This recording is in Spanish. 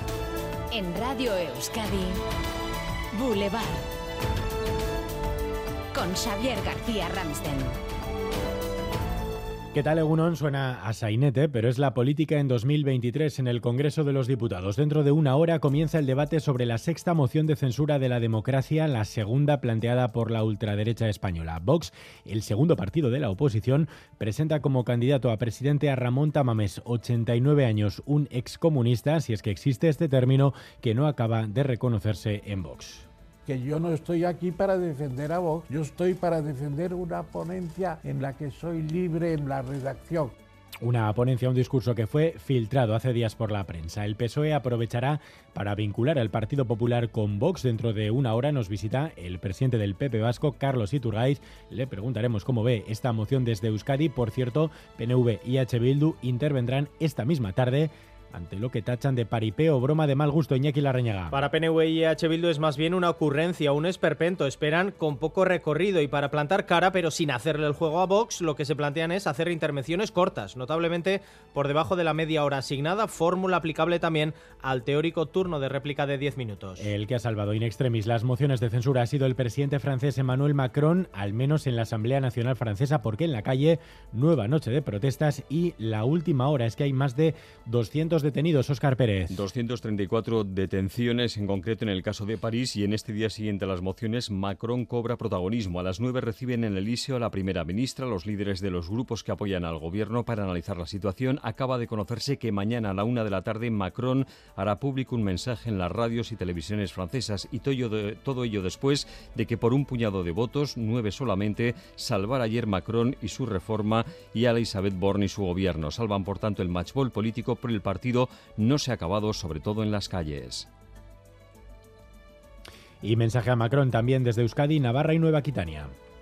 En Radio Euskadi, Boulevard. Con Xavier García Ramsten. ¿Qué tal, Egunon? Suena a sainete, pero es la política en 2023 en el Congreso de los Diputados. Dentro de una hora comienza el debate sobre la sexta moción de censura de la democracia, la segunda planteada por la ultraderecha española. Vox, el segundo partido de la oposición, presenta como candidato a presidente a Ramón Tamames, 89 años, un excomunista, si es que existe este término, que no acaba de reconocerse en Vox que yo no estoy aquí para defender a Vox, yo estoy para defender una ponencia en la que soy libre en la redacción. Una ponencia, un discurso que fue filtrado hace días por la prensa. El PSOE aprovechará para vincular al Partido Popular con Vox. Dentro de una hora nos visita el presidente del PP Vasco, Carlos Iturgaiz. Le preguntaremos cómo ve esta moción desde Euskadi. Por cierto, PNV y H. Bildu intervendrán esta misma tarde ante lo que tachan de paripeo o broma de mal gusto Iñaki Larreñaga. Para PNV y EH Bildu es más bien una ocurrencia, un esperpento. Esperan con poco recorrido y para plantar cara, pero sin hacerle el juego a Vox, lo que se plantean es hacer intervenciones cortas, notablemente por debajo de la media hora asignada, fórmula aplicable también al teórico turno de réplica de 10 minutos. El que ha salvado in extremis las mociones de censura ha sido el presidente francés Emmanuel Macron, al menos en la Asamblea Nacional Francesa, porque en la calle nueva noche de protestas y la última hora es que hay más de 200 detenidos, Óscar Pérez. 234 detenciones, en concreto en el caso de París, y en este día siguiente a las mociones, Macron cobra protagonismo. A las 9 reciben en el Elíseo a la primera ministra, los líderes de los grupos que apoyan al gobierno para analizar la situación. Acaba de conocerse que mañana a la una de la tarde Macron hará público un mensaje en las radios y televisiones francesas, y todo ello después de que por un puñado de votos, nueve solamente, salvar ayer Macron y su reforma y a Elizabeth Borne y su gobierno. Salvan, por tanto, el matchball político por el partido no se ha acabado, sobre todo en las calles. Y mensaje a Macron también desde Euskadi, Navarra y Nueva Aquitania.